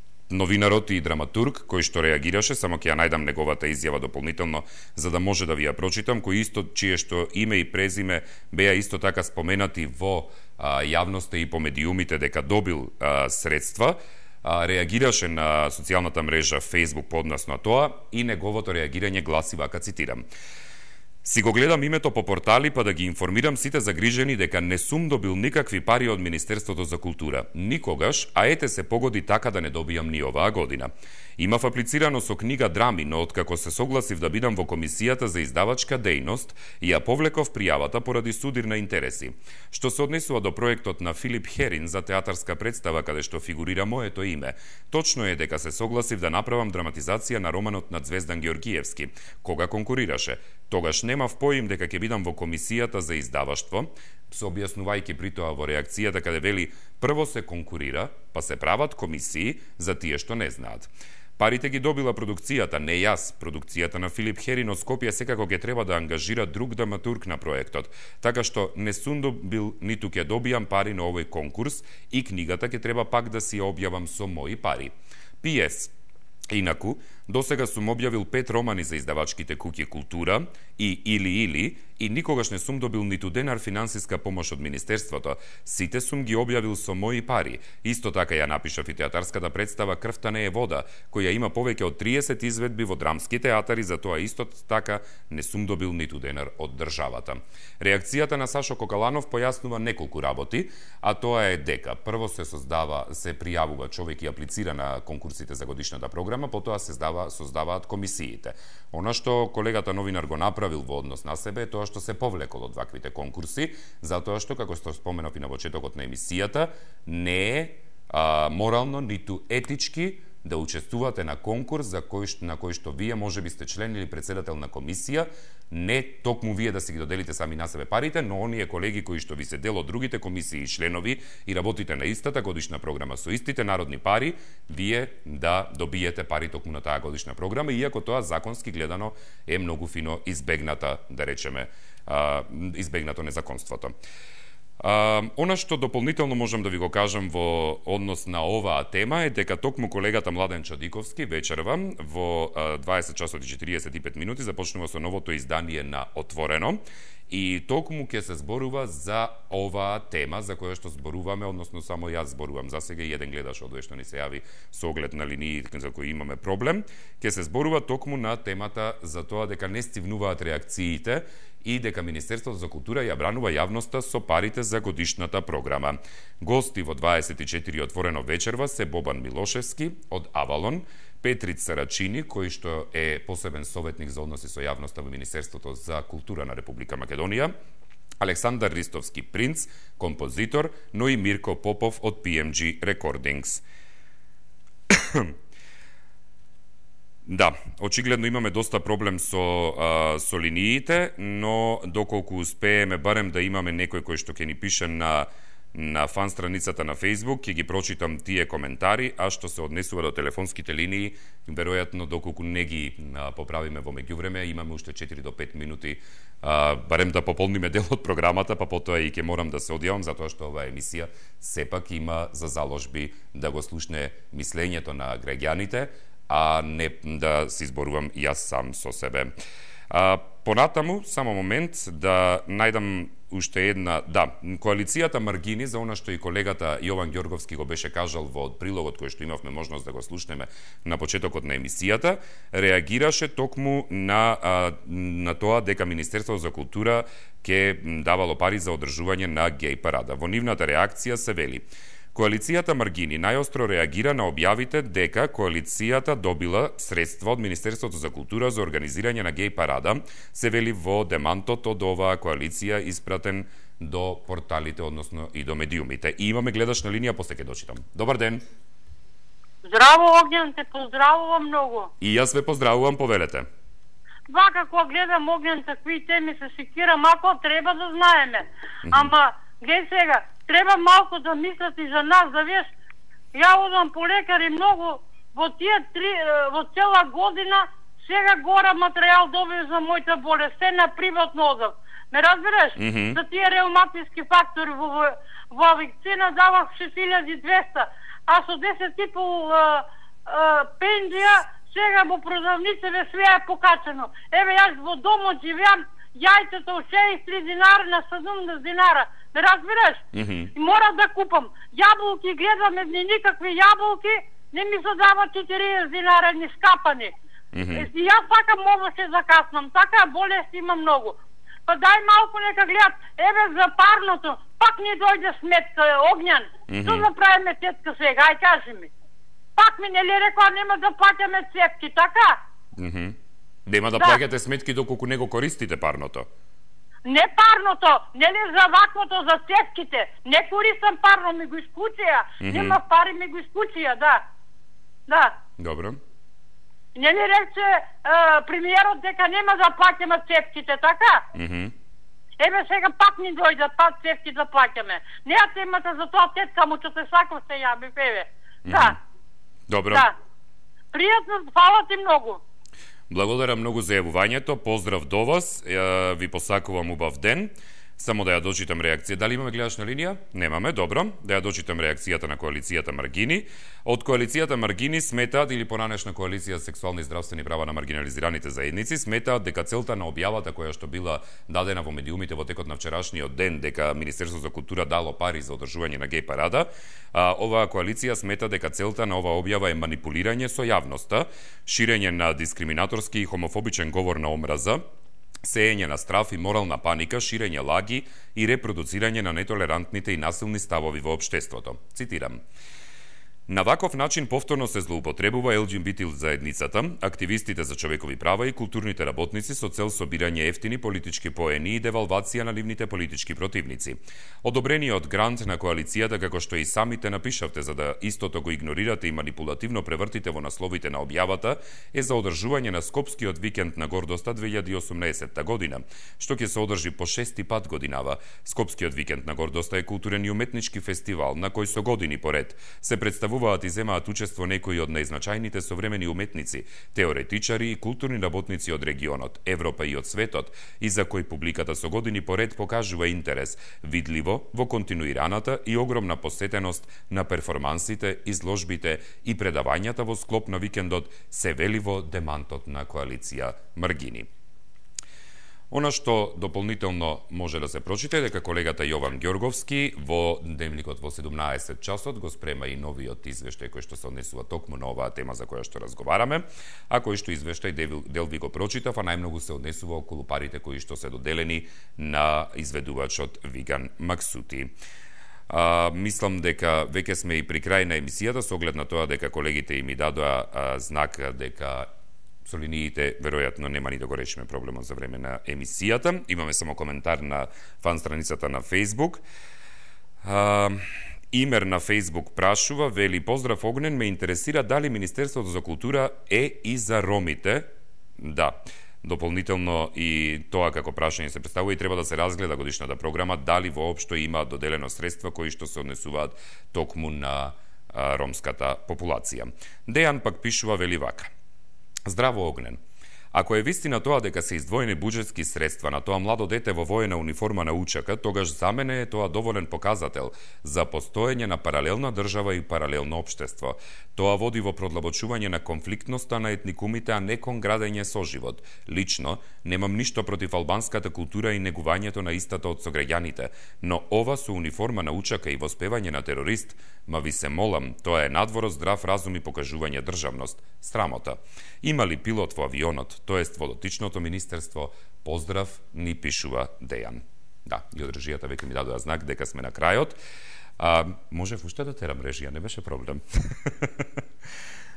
новинарот и драматург кој што реагираше, само ќе ја најдам неговата изјава дополнително за да може да ви ја прочитам, кој исто чие што име и презиме беа исто така споменати во а, јавноста и по медиумите дека добил а, средства, а, реагираше на социјалната мрежа Facebook подносно тоа и неговото реагирање гласи вака цитирам. Си го гледам името по портали па да ги информирам сите загрижени дека не сум добил никакви пари од Министерството за култура. Никогаш, а ете се погоди така да не добијам ни оваа година. Имав аплицирано со книга драми, но откако се согласив да бидам во комисијата за издавачка дејност, ја повлеков пријавата поради судир на интереси. Што се однесува до проектот на Филип Херин за театарска представа каде што фигурира моето име, точно е дека се согласив да направам драматизација на романот на Звездан Георгиевски, кога конкурираше. Тогаш немав поим дека ќе бидам во комисијата за издаваштво, се објаснувајќи при тоа во реакцијата каде вели прво се конкурира, па се прават комисии за тие што не знаат. Парите ги добила продукцијата, не јас. Продукцијата на Филип Херин од Скопје секако ќе треба да ангажира друг драматург на проектот, така што не сум добил ниту ќе добијам пари на овој конкурс и книгата ќе треба пак да си ја објавам со мои пари. П.С. Инаку, До сега сум објавил пет романи за издавачките куќи Култура и Или Или и никогаш не сум добил ниту денар финансиска помош од Министерството. Сите сум ги објавил со мои пари. Исто така ја напишав и театарската представа Крвта не е вода, која има повеќе од 30 изведби во драмски театари, за тоа исто така не сум добил ниту денар од државата. Реакцијата на Сашо Кокаланов појаснува неколку работи, а тоа е дека прво се создава, се пријавува човек и аплицира на конкурсите за годишната програма, потоа се создава создава, создаваат комисиите. Она што колегата новинар го направил во однос на себе е тоа што се повлекол од ваквите конкурси, затоа што, како што споменав и на почетокот на емисијата, не е а, морално ниту етички да учествувате на конкурс за кој, на кој што вие може би сте член или председател на комисија, не токму вие да си ги доделите сами на себе парите, но оние колеги кои што ви се дел од другите комисии и членови и работите на истата годишна програма со истите народни пари, вие да добиете пари токму на таа годишна програма, иако тоа законски гледано е многу фино избегната, да речеме, избегнато незаконството. А, она што дополнително можам да ви го кажам во однос на оваа тема е дека токму колегата Младен Чадиковски вечерва во 20 часот и 45 минути започнува со новото издание на Отворено и токму ќе се зборува за оваа тема за која што зборуваме, односно само јас зборувам за сега и еден гледаш од што ни се јави со оглед на линии за кои имаме проблем, ќе се зборува токму на темата за тоа дека не стивнуваат реакциите и дека Министерството за култура ја бранува јавноста со парите за годишната програма. Гости во 24 отворено вечерва се Бобан Милошевски од Авалон, Петрит Сарачини, кој што е посебен советник за односи со јавноста во Министерството за култура на Република Македонија, Александар Ристовски принц, композитор, но и Мирко Попов од PMG Recordings. Да, очигледно имаме доста проблем со а, со линиите, но доколку успееме барем да имаме некој кој што ќе ни пише на на фан страницата на Facebook, ќе ги прочитам тие коментари, а што се однесува до телефонските линии, веројатно доколку не ги а, поправиме во меѓувреме, имаме уште 4 до 5 минути а, барем да пополниме дел од програмата, па потоа и ќе морам да се одјавам затоа што оваа емисија сепак има за заложби да го слушне мислењето на граѓаните, а не да се изборувам јас сам со себе. А, понатаму, само момент, да најдам уште една, да, коалицијата Маргини, за она што и колегата Јован Ѓорговски го беше кажал во прилогот кој што имавме можност да го слушнеме на почетокот на емисијата, реагираше токму на, а, на тоа дека Министерството за култура ќе давало пари за одржување на геј парада. Во нивната реакција се вели Коалицијата Маргини најостро реагира на објавите дека коалицијата добила средства од Министерството за култура за организирање на геј парада, се вели во демантот од оваа коалиција испратен до порталите, односно и до медиумите. И имаме гледаш на линија, после ќе дочитам. Добар ден! Здраво, Огњан, те поздравувам многу. И јас ве поздравувам, повелете. Вака, кога гледам Огњан, такви теми се секирам, ако треба да знаеме. Ама, глед сега, треба малку да мислат и за нас, да виеш, ја одам по лекари многу, во тие три, во цела година, сега гора материјал добив за мојата болест, се на приватно одам. Ме разбираш? Mm -hmm. За тие реуматиски фактори во, во, во вакцина давах 6200, а со 10 типу а, а, пензија, сега во продавниците све е покачено. Еве јас во домот живеам, јајцето 63 динара на 70 динара. Ме разбираш? Mm -hmm. И мора да купам. Јаболки гледам едни никакви јаболки, не ми се дават 40 динара ни скапани. Mm -hmm. И јас сакам ово се закаснам. Така болест има многу. Па дај малку нека гледат. Еве за парното, пак ни дојде сметка, огњан. Mm -hmm. Што да правиме тетка сега? Ај кажи ми. пак ми нели рекоа нема да плаќаме цевки, така? Мгм. Нема да Да. плаќате сметки доколку не го користите парното. Не парното, нели за ваквото, за цевките. Не користам парно, ми го исклучија. Мгм. Нема пари, ми го исклучија, да. Да. Добро. Нели рече е, премиерот дека нема да плаќаме цевките, така? Мгм. Еве сега пак ни дојде пак цевки да плаќаме. Неа темата за тоа тетка му што се сакав се јави, еве. Да, Добро. да. Пријатно, фала ти многу. Благодарам многу за јавувањето. Поздрав до вас. Ја, Ви посакувам убав ден. Само да ја дочитам реакција. Дали имаме гледачна линија? Немаме, добро. Да ја дочитам реакцијата на коалицијата Маргини. Од коалицијата Маргини сметаат или поранешна коалиција сексуални и здравствени права на маргинализираните заедници сметаат дека целта на објавата која што била дадена во медиумите во текот на вчерашниот ден дека Министерството за култура дало пари за одржување на гей парада, а, оваа коалиција смета дека целта на оваа објава е манипулирање со јавноста, ширење на дискриминаторски и хомофобичен говор на омраза, сеење на страф и морална паника, ширење лаги и репродуцирање на нетолерантните и насилни ставови во обштеството. Цитирам. На ваков начин повторно се злоупотребува ЛГБТ заедницата, активистите за човекови права и културните работници со цел собирање ефтини политички поени и девалвација на нивните политички противници. Одобрениот грант на коалицијата, како што и самите напишавте за да истото го игнорирате и манипулативно превртите во насловите на објавата, е за одржување на Скопскиот викенд на гордоста 2018 година, што ќе се одржи по шести пат годинава. Скопскиот викенд на гордоста е културен и уметнички фестивал на кој со години поред се представува представуваат и земаат учество некои од најзначајните современи уметници, теоретичари и културни работници од регионот, Европа и од светот, и за кои публиката со години поред покажува интерес, видливо во континуираната и огромна посетеност на перформансите, изложбите и предавањата во склоп на викендот се вели во демантот на коалиција Маргини. Она што дополнително може да се прочита дека колегата Јован Ѓорговски во дневникот во 17 часот го спрема и новиот извештај кој што се однесува токму на оваа тема за која што разговараме, а кој што извештај дел, ви го прочитав, а најмногу се однесува околу парите кои што се доделени на изведувачот Виган Максути. А, мислам дека веќе сме и при крај на емисијата со оглед на тоа дека колегите и ми дадоа а, знак дека со линиите веројатно нема ни да го решиме проблемот за време на емисијата. Имаме само коментар на фан страницата на Facebook. А, Имер на Facebook прашува, вели поздрав Огнен, ме интересира дали Министерството за култура е и за ромите. Да. Дополнително и тоа како прашање се представува и треба да се разгледа годишната програма дали воопшто има доделено средства кои што се однесуваат токму на а, ромската популација. Дејан пак пишува вели вака. Здраво Огнен. Ако е вистина тоа дека се издвоени буџетски средства на тоа младо дете во воена униформа на учака, тогаш за мене е тоа доволен показател за постоење на паралелна држава и паралелно општество. Тоа води во продлабочување на конфликтноста на етникумите, а не кон градење соживот. Лично, немам ништо против албанската култура и негувањето на истата од сограѓаните, но ова со униформа на учака и воспевање на терорист, ма ви се молам, тоа е надвор од здрав разум и покажување државност. Срамота. Има ли пилот во авионот, тоест во дотичното министерство, поздрав, ни пишува Дејан. Да, и од режијата веќе ми дадоа знак дека сме на крајот. А, можев уште да терам режија, не беше проблем.